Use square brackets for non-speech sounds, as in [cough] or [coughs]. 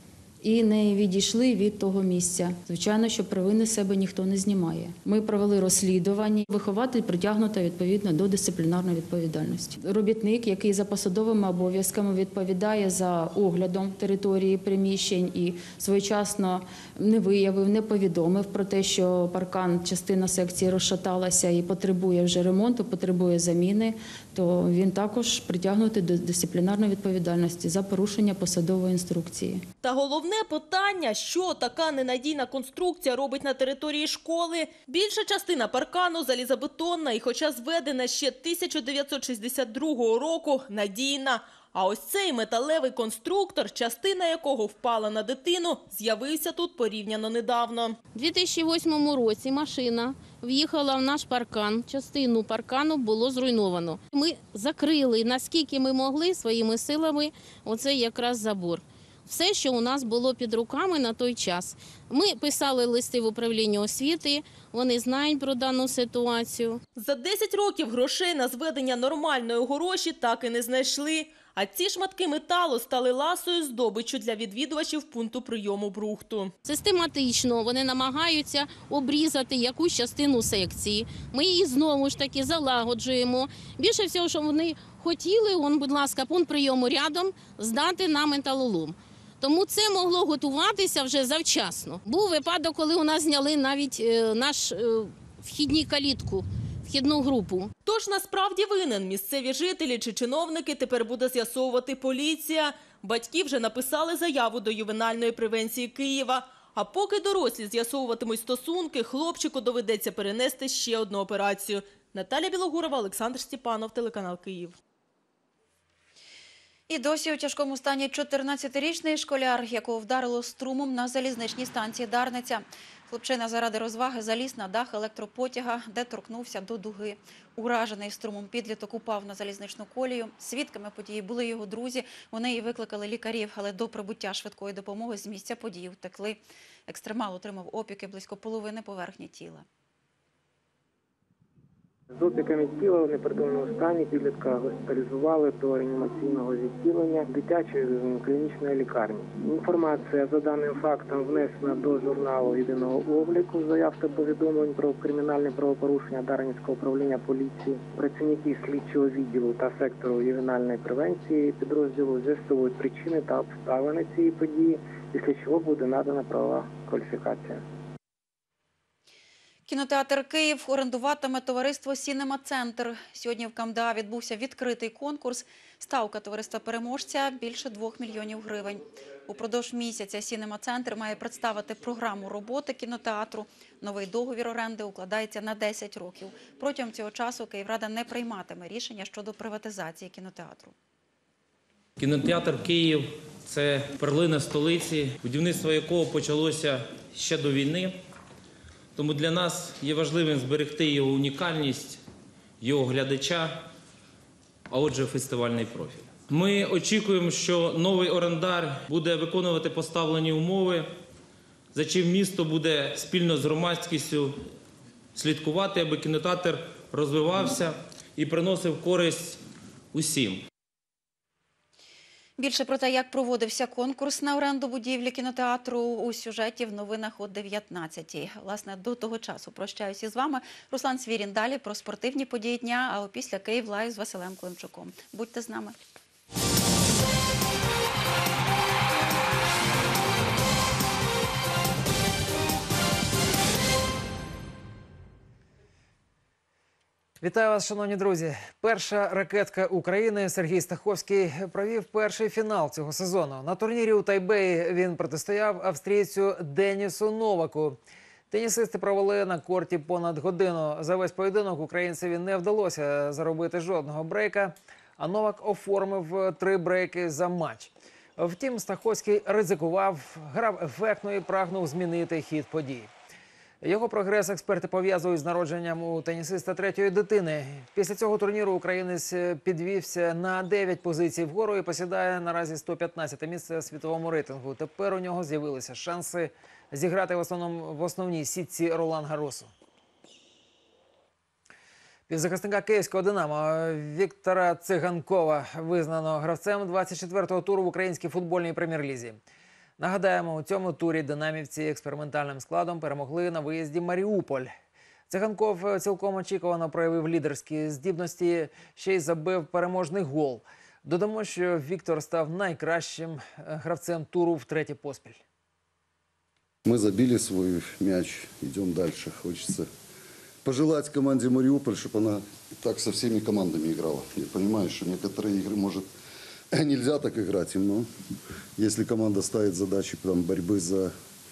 і не відійшли від того місця. Звичайно, що провини себе ніхто не знімає. Ми провели розслідування. Вихователь притягнуто відповідно до дисциплінарної відповідальності. Робітник, який за посадовими обов'язками відповідає за оглядом території приміщень і своєчасно не виявив, не повідомив про те, що паркан частина секції розшаталася і потребує вже ремонту, потребує заміни, то він також притягнутий до дисциплінарної відповідальності за порушення посадової інструкції. Та головне питання, що така ненадійна конструкція робить на території школи. Більша частина паркану залізобетонна і хоча зведена ще 1962 року, надійна. А ось цей металевий конструктор, частина якого впала на дитину, з'явився тут порівняно недавно. У 2008 році машина в'їхала в наш паркан. Частину паркану було зруйновано. Ми закрили наскільки ми могли своїми силами оцей якраз забор. Все, що у нас було під руками на той час. Ми писали листи в управління освіти, вони знають про дану ситуацію. За 10 років грошей на зведення нормальної гроші так і не знайшли. А ці шматки металу стали ласою здобиччю для відвідувачів пункту прийому брухту. Систематично вони намагаються обрізати якусь частину секції. Ми її знову ж таки залагоджуємо. Більше всього, що вони хотіли, он, будь ласка, пункт прийому рядом здати на металолом. Тому це могло готуватися вже завчасно. Був випадок, коли у нас зняли навіть е, наш е, вхідні калітку, вхідну групу. Тож насправді винен місцеві жителі чи чиновники тепер буде з'ясовувати поліція. Батьки вже написали заяву до ювенальної превенції Києва. А поки дорослі з'ясовуватимуть стосунки, хлопчику доведеться перенести ще одну операцію. Наталя Білогурова, Олександр Степанов, телеканал Київ. І досі у тяжкому стані 14-річний школяр, якого вдарило струмом на залізничній станції Дарниця. Хлопчина заради розваги заліз на дах електропотяга, де торкнувся до дуги. Уражений струмом підліток упав на залізничну колію. Свідками події були його друзі. Вони і викликали лікарів, але до прибуття швидкої допомоги з місця події втекли. Екстремал отримав опіки близько половини поверхні тіла. З опіками тіла в непритомному стані підлітка госпіталізували до реанімаційного відділення дитячої клінічної лікарні. Інформація за даним фактом внесена до журналу єдиного обліку заяв та повідомлень про кримінальне правопорушення Дарницького управління поліції. Працівники слідчого відділу та сектору ювенальної превенції підрозділу з'ясовують причини та обставини цієї події, після чого буде надана правова кваліфікація. Кінотеатр Київ орендуватиме товариство Сінема Центр. Сьогодні в КМДА відбувся відкритий конкурс. Ставка товариства переможця більше 2 мільйонів гривень. Упродовж місяця Сінема Центр має представити програму роботи кінотеатру. Новий договір оренди укладається на 10 років. Протягом цього часу Київрада не прийматиме рішення щодо приватизації кінотеатру. Кінотеатр Київ це перлина столиці, будівництво якого почалося ще до війни. Тому для нас є важливим зберегти його унікальність, його глядача, а отже, фестивальний профіль. Ми очікуємо, що новий орендар буде виконувати поставлені умови, за чим місто буде спільно з громадськістю слідкувати, аби кінотеатр розвивався і приносив користь усім. Більше про те, як проводився конкурс на оренду будівлі кінотеатру у сюжеті в новинах о 19-й. Власне, до того часу прощаюся з вами. Руслан Свірін далі про спортивні події дня, а опісля Київ Лайв з Василем Климчуком. Будьте з нами. Вітаю вас, шановні друзі. Перша ракетка України Сергій Стаховський провів перший фінал цього сезону. На турнірі у Тайбеї він протистояв австрійцю Денісу Новаку. Тенісисти провели на корті понад годину. За весь поєдинок українцеві не вдалося заробити жодного брейка. А Новак оформив три брейки за матч. Втім, Стаховський ризикував, грав ефектно і прагнув змінити хід подій. Його прогрес експерти пов'язують з народженням у тенісиста третьої дитини. Після цього турніру українець підвівся на 9 позицій вгору і посідає наразі 115 місце світовому рейтингу. Тепер у нього з'явилися шанси зіграти в основному в основній сітці Ролан Гаросу. Півзахисника київського Динамо Віктора Циганкова визнано гравцем 24-го туру в українській футбольній прем'єр-лізі. Нагадаємо, у цьому турі динамівці експериментальним складом перемогли на виїзді Маріуполь. Циганков цілком очікувано проявив лідерські здібності, ще й забив переможний гол. Додамо, що Віктор став найкращим е, гравцем туру втретє поспіль. Ми забили свій м'яч, йдемо далі. Хочеться пожелати команді Маріуполь, щоб вона так со всіми командами грала. Я розумію, що некоторые ігри можуть. [coughs] нельзя так играть им, но если команда ставит задачи там, борьбы за